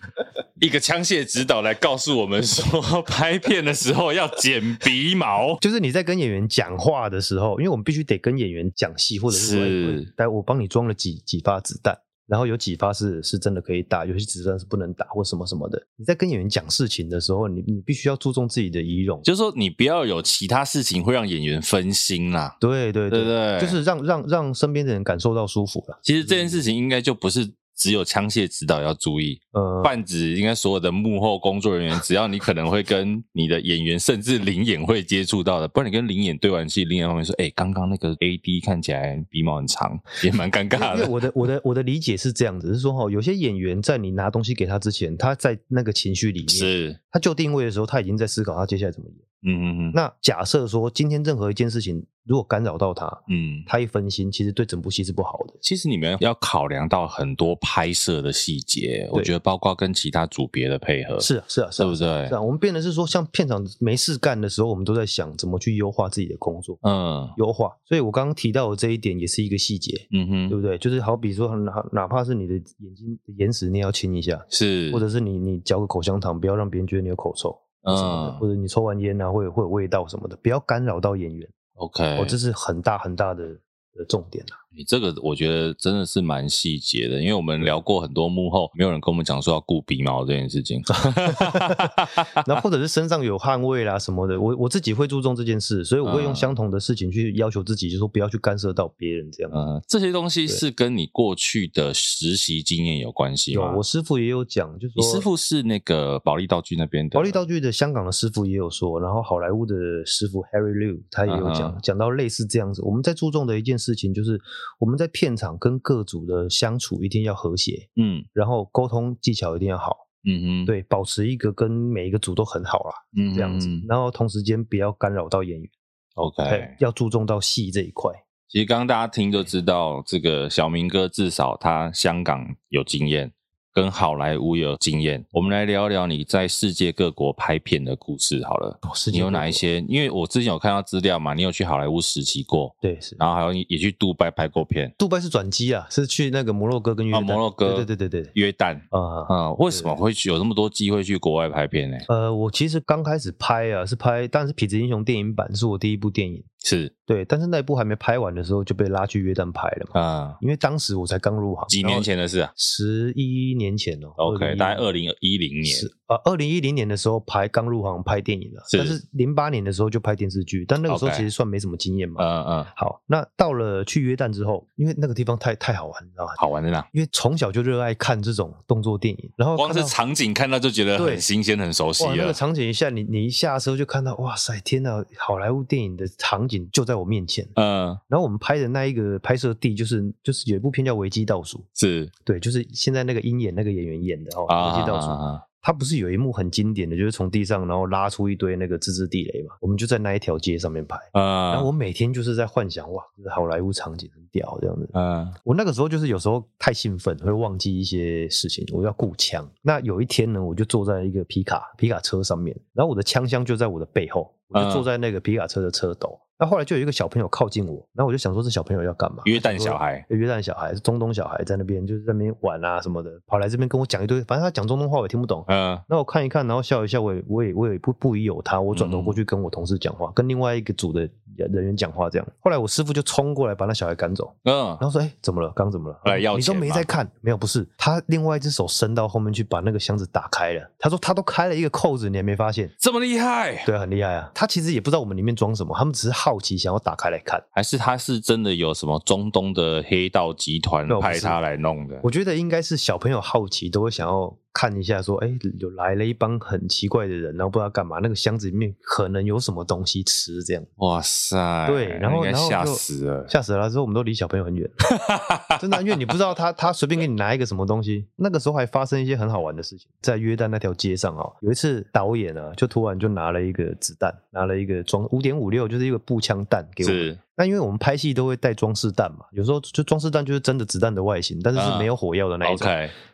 一个枪械指导来告诉我们说，拍片的时候要剪鼻毛。就是你在跟演员讲话的时候，因为我们必须得跟演员讲戏，或者是说，是哎，哎我帮你装了几几发子弹，然后有几发是是真的可以打，有些子弹是不能打或什么什么的。你在跟演员讲事情的时候，你你必须要注重自己的仪容。就是说，你不要有其他事情会让演员分心啦。对对对对对就是让让让身边的人感受到舒服了。其实这件事情应该就不是只有枪械指导要注意，呃，泛指应该所有的幕后工作人 员，只要你可能会跟你的演员甚至灵演会接触到的，不然你跟灵演对完戏，灵演方面说：“哎、刚刚那个 AD 看起来鼻毛很长，也蛮尴尬因为的。我的 我的我的理解是这样子，是说哈，有些演员在你拿东西给他之前，他在那个情绪里”面，是，他就定位的时候，他已经在思考他接下来怎么演。嗯嗯嗯那假设说今天任何一件事情如果干扰到他，嗯。他一分心，其实对整部戏是不好的。其实你们要考量到很多拍摄的细节，我觉得包括跟其他组别的配合，是啊，是啊，是对啊，不呃对是？啊，我们变的是说，像片场没事干的时候，我们都在想怎么去优化自己的工作，嗯优化。所以我刚刚提到的这一点也是一个细节，嗯对哼，不对？就是好比说，哪哪怕是你的眼睛的眼屎，你也要清一下，是，或者是你你嚼个口香糖，不要让别人觉得你有口臭。或什么的嗯或者你抽完烟啊，会有会有味道什么的，不要干扰到演员。 OK，哦，这是很大很大的的重点啊。你这个我觉得真的是蛮细节的，因为我们聊过很多幕后，没有人跟我们讲说要顾鼻毛这件事 情。 然后或者是身上有汗味啦什么的，我我自己会注重这件事，所以我会用嗯相同的事情去要求自己，就是说不要去干涉到别人这样。嗯，这些东西是跟你过去的实习经验有关系有吗？我师傅也有讲，就是你说师傅啊是那个保利道具那边的，保利道具的香港的师傅也有说，然后好莱坞的师傅 Harry Liu 他也有嗯讲哼讲到类似这样子。我们在注重的一件事情就是我们在片场跟各组的相处一定要和谐，嗯然后沟通技巧一定要好，嗯哼，对，保持一个跟每一个组都很好啦，嗯哼，这样子。然后同时间不要干扰到演员， OK，哎要注重到戏这一块。其实刚刚大家听就知道，这个小明哥至少他香港有经验，跟好莱坞也有经验。我们来聊聊你在世界各国拍片的故事好了。哦，世你界有各哪国一？些？因为我之前有看到资料嘛，你有去好莱坞实习过，对，是。然后还有也去杜拜拍过片，杜拜是转机啊，是去那个摩洛哥跟约啊，旦。摩洛哥，对对对对对。约旦，啊、啊，为什么会去有那么多机会去国外拍片呢？呃，我其实刚开始拍啊，是拍，但是《痞子英雄》电影版是我第一部电影，是对，但是那一部还没拍完的时候就被拉去约旦拍了嘛，啊，因为当时我才刚入行，几年前的事啊十一年前哦，OK， 2011大概二零一零年，是啊，二零一零年的时候拍刚入行拍电影了，是但是零八年的时候就拍电视剧，但那个时候 OK 其实算没什么经验嘛。嗯嗯，好，那到了去约旦之后，因为那个地方太太好玩，你知道吗？好玩在哪？因为从小就热爱看这种动作电影，然后光看是到场啊景看到就觉得对很新鲜、很熟悉哇，那了个。场景一下，你你一下车就看到，哇塞，天呐，好莱坞电影的场景就在我面前。嗯，然后我们拍的那一个拍摄地，就是就是有一部片叫《危机倒数》，是对，就是现在那个鹰眼那个演员演的哦，啊， 《危机倒数》啊它不是有一幕很经典的，就是从地上然后拉出一堆那个自制地雷嘛？我们就在那一条街上面拍。然后我嗯每天就是在幻想，哇，这好莱坞场景很屌这样子。嗯我那个时候就是有时候太兴奋，会忘记一些事情，我要顾枪。那有一天呢，我就坐在一个皮卡皮卡车上面，然后我的枪箱就在我的背后，我就坐在那个皮卡车的车斗。那后来就有一个小朋友靠近我，然后我就想说这小朋友要干嘛？约旦小孩约旦小孩、中东小孩在那边就是在那边玩啊什么的，跑来这边跟我讲一堆，反正他讲中东话我也听不懂。嗯那我看一看，然后笑一笑，我也我也我也不不疑有他，我转头过去跟我同事讲话，跟另外一个组的人员讲话，这样。后来我师傅就冲过来把那小孩赶走，嗯，然后说：“哎、怎么了？刚怎么了？来要你都钱没吗在看？没有，不是他另外一只手伸到后面去把那个箱子打开了。他说他都开了一个扣子，你还没发现？这么厉害，对啊，很厉害啊。他其实也不知道我们里面装什么，他们只是好奇想要打开来看。还是他是真的有什么中东的黑道集团那我不派是他来弄的？我觉得应该是小朋友好奇都会想要看一下，说：哎、有来了一帮很奇怪的人，然后不知道干嘛，那个箱子里面可能有什么东西吃这样。”哇塞，对，然后应然该后吓就死了，吓死了！之后我们都离小朋友很远，真的啊，因为你不知道他他随便给你拿一个什么东西。那个时候还发生一些很好玩的事情，在约旦那条街上啊、哦，有一次导演啊就突然就拿了一个子弹，拿了一个装五点五六，就是一个步枪弹给我们。是那因为我们拍戏都会带装饰弹嘛，有时候就装饰弹就是真的子弹的外形，但是是嗯没有火药的那一种。 OK，